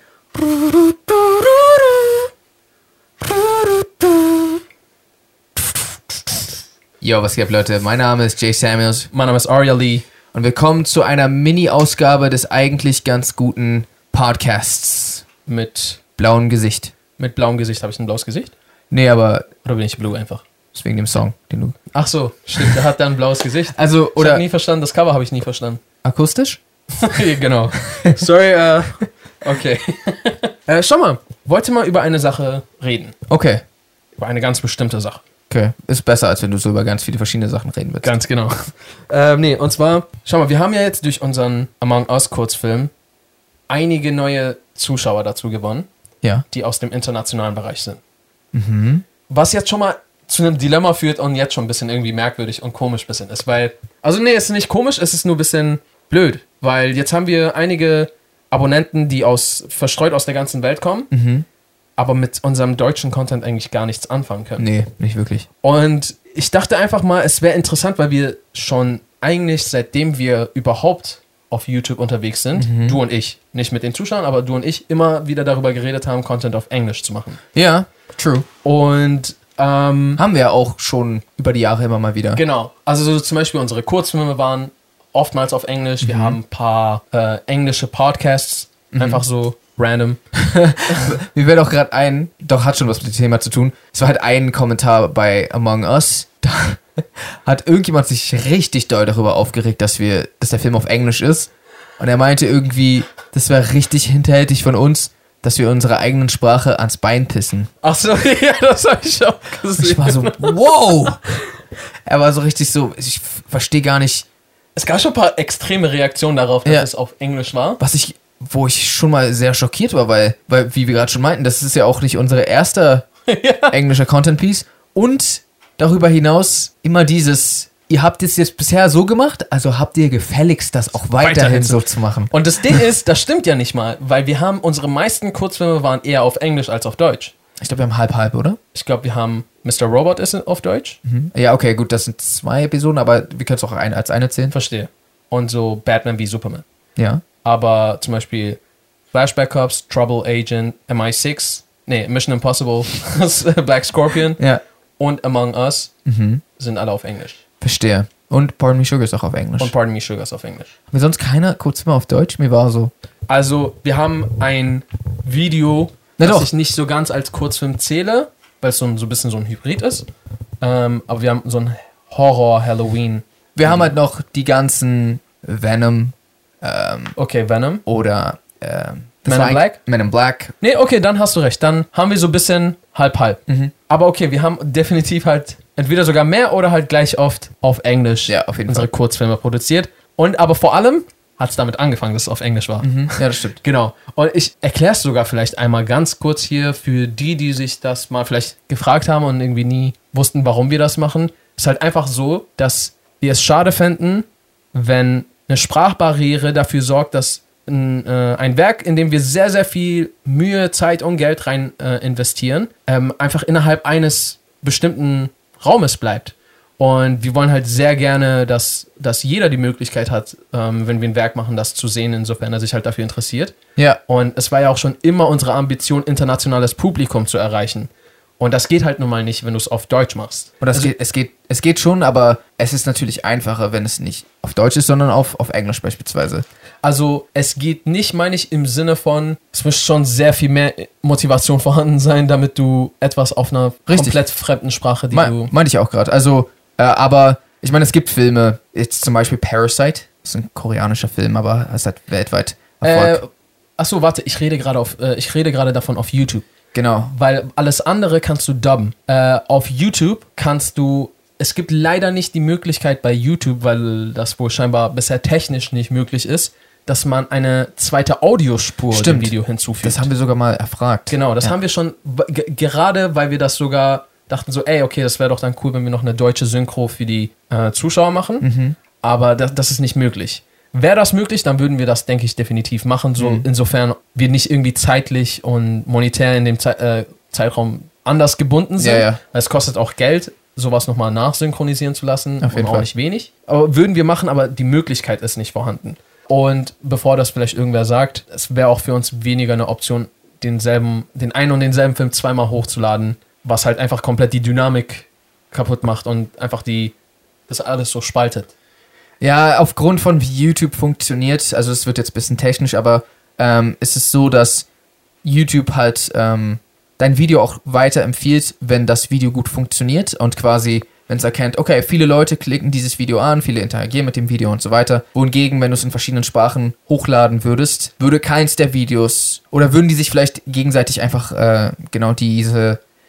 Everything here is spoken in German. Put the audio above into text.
Yo, was geht ab, Leute? Mein Name ist Jay Samuels Mein Name ist Aria Lee. und willkommen zu einer Mini-Ausgabe des eigentlich ganz guten Podcasts. Mit, Blauen Gesicht. mit blauem Gesicht. Habe ich ein blaues Gesicht? Nee, aber Oder bin ich blue einfach? ist wegen dem Song, den du. Ach so, stimmt. Der hat dann ein blaues Gesicht. Also, Ich habe oder nie verstanden. Das Cover habe ich nie verstanden. akustisch? genau. Sorry, äh, okay. äh, schau mal. Wollte mal über eine Sache reden. Okay, Über eine ganz bestimmte Sache. okay. Ist besser, als wenn du so über ganz viele verschiedene Sachen reden willst. Ganz genau. Ähm, nee, und zwar, schau mal, wir haben ja jetzt durch unseren Among Us Kurzfilm einige neue Zuschauer dazu gewonnen, Ja. die aus dem internationalen Bereich sind. Was jetzt schon mal zu einem Dilemma führt und jetzt schon ein bisschen irgendwie merkwürdig und komisch ein bisschen ist, weil, also nee, es ist nicht komisch, es ist nur ein bisschen blöd, weil jetzt haben wir einige Abonnenten, die aus, verstreut aus der ganzen Welt kommen, aber mit unserem deutschen Content eigentlich gar nichts anfangen können. Nee, nicht wirklich. Und ich dachte einfach mal, es wäre interessant, weil wir schon eigentlich seitdem wir überhaupt auf YouTube unterwegs sind, Mhm. du und ich, nicht mit den Zuschauern, aber du und ich immer wieder darüber geredet haben, Content auf Englisch zu machen. Ja, true. Und ähm, Haben wir ja auch schon über die Jahre immer mal wieder. genau, also so zum Beispiel unsere Kurzfilme waren oftmals auf Englisch. Mhm. Wir haben ein paar äh, englische Podcasts, einfach so random. Mir fällt auch gerade ein, doch hat schon was mit dem Thema zu tun. Es war halt ein Kommentar bei Among Us. Da hat irgendjemand sich richtig doll darüber aufgeregt, dass wir, dass der Film auf Englisch ist. Und er meinte irgendwie, das war richtig hinterhältig von uns, dass wir unsere eigenen Sprache ans Bein pissen. Achso, ja, das habe ich auch Und ich gesehen. war so, wow! Er war so richtig so, ich verstehe gar nicht, Es gab schon ein paar extreme Reaktionen darauf, dass Ja. es auf Englisch war. was ich, wo ich schon mal sehr schockiert war, weil, weil wie wir gerade schon meinten, das ist ja auch nicht unsere erste englische Content Piece. Und darüber hinaus immer dieses, ihr habt es jetzt bisher so gemacht, also habt ihr gefälligst das auch weiterhin, Weiterhin so. so zu machen. Und das Ding ist, das stimmt ja nicht mal, weil wir haben, unsere meisten Kurzfilme waren eher auf Englisch als auf Deutsch. Ich glaube, wir haben halb halb, oder? Ich glaube, wir haben Mr. Robot ist auf Deutsch. Ja, okay, gut, das sind zwei Episoden, aber wir können es auch ein, als eine zählen. Verstehe. Und so Batman wie Superman. Ja. Aber zum Beispiel Flashback Cops, Trouble Agent, MI6, nee, Mission Impossible, Black Scorpion Ja. und Among Us sind alle auf Englisch. Verstehe. Und Pardon Me Sugar ist auch auf Englisch. Und Pardon Me Sugar ist auf Englisch. haben wir sonst keiner kurz mal auf Deutsch? Mir war so. Also, wir haben ein Video, Na das doch. ich nicht so ganz als Kurzfilm zähle, weil es so ein, so ein bisschen so ein Hybrid ist. Ähm, aber wir haben so ein Horror-Halloween. Wir haben halt noch die ganzen Venom Okay, Venom. oder ähm, das war Men in eigentlich- Black? Men in Black. Nee, okay, dann hast du recht. Dann haben wir so ein bisschen halb-halb. Mhm. Aber okay, wir haben definitiv halt entweder sogar mehr oder halt gleich oft auf Englisch Ja, auf jeden unsere Kurzfilme produziert. Und aber vor allem hat es damit angefangen, dass es auf Englisch war. Ja, das stimmt. Genau. Und ich erkläre es sogar vielleicht einmal ganz kurz hier für die, die sich das mal vielleicht gefragt haben und irgendwie nie wussten, warum wir das machen. Es ist halt einfach so, dass wir es schade fänden, wenn eine Sprachbarriere dafür sorgt, dass ein, äh, ein Werk, in dem wir sehr, sehr viel Mühe, Zeit und Geld rein äh, investieren, ähm, einfach innerhalb eines bestimmten Raumes bleibt. Und wir wollen halt sehr gerne, dass, dass jeder die Möglichkeit hat, ähm, wenn wir ein Werk machen, das zu sehen, insofern er sich halt dafür interessiert. Ja, Und es war ja auch schon immer unsere Ambition, internationales Publikum zu erreichen. Und das geht halt nun mal nicht, wenn du es auf Deutsch machst. und das geht, es, geht, es geht schon, aber es ist natürlich einfacher, wenn es nicht auf Deutsch ist, sondern auf, auf Englisch beispielsweise. Also es geht nicht, meine ich, im Sinne von, es muss schon sehr viel mehr Motivation vorhanden sein, damit du etwas auf einer Richtig. komplett fremden Sprache, die Me du... meinte ich auch gerade. Also, äh, aber ich meine, es gibt Filme, jetzt zum Beispiel Parasite, ist ein koreanischer Film, aber es hat weltweit Äh, Erfolg. achso, warte, ich rede gerade auf, äh, ich rede gerade davon auf YouTube. genau. weil alles andere kannst du dubben. Äh, auf YouTube kannst du. Es gibt leider nicht die Möglichkeit bei YouTube, weil das wohl scheinbar bisher technisch nicht möglich ist, dass man eine zweite Audiospur dem Stimmt. Video hinzufügt. Das haben wir sogar mal erfragt. genau, das ja. haben wir schon w- ge- gerade, weil wir das sogar dachten so, ey, okay, das wäre doch dann cool, wenn wir noch eine deutsche Synchro für die äh, Zuschauer machen. Mhm. Aber das, das ist nicht möglich. Wäre das möglich, dann würden wir das, denke ich, definitiv machen. So, Mhm. Insofern wir nicht irgendwie zeitlich und monetär in dem Zei äh, Zeitraum anders gebunden sind. Ja, ja. Weil es kostet auch Geld, sowas nochmal nachsynchronisieren zu lassen. Auf jeden und auch Fall. nicht wenig. Aber würden wir machen, aber die Möglichkeit ist nicht vorhanden. Und bevor das vielleicht irgendwer sagt, es wäre auch für uns weniger eine Option, denselben, den einen und denselben Film zweimal hochzuladen, was halt einfach komplett die Dynamik kaputt macht und einfach die das alles so spaltet. Ja, aufgrund von wie YouTube funktioniert, also das wird jetzt ein bisschen technisch, aber ähm, ist es so, dass YouTube halt ähm, dein Video auch weiterempfiehlt, wenn das Video gut funktioniert und quasi, wenn es erkennt, okay, viele Leute klicken dieses Video an, viele interagieren mit dem Video und so weiter. Wohingegen, wenn du es in verschiedenen Sprachen hochladen würdest, würde keins der Videos oder würden die sich vielleicht gegenseitig einfach äh, genau diese,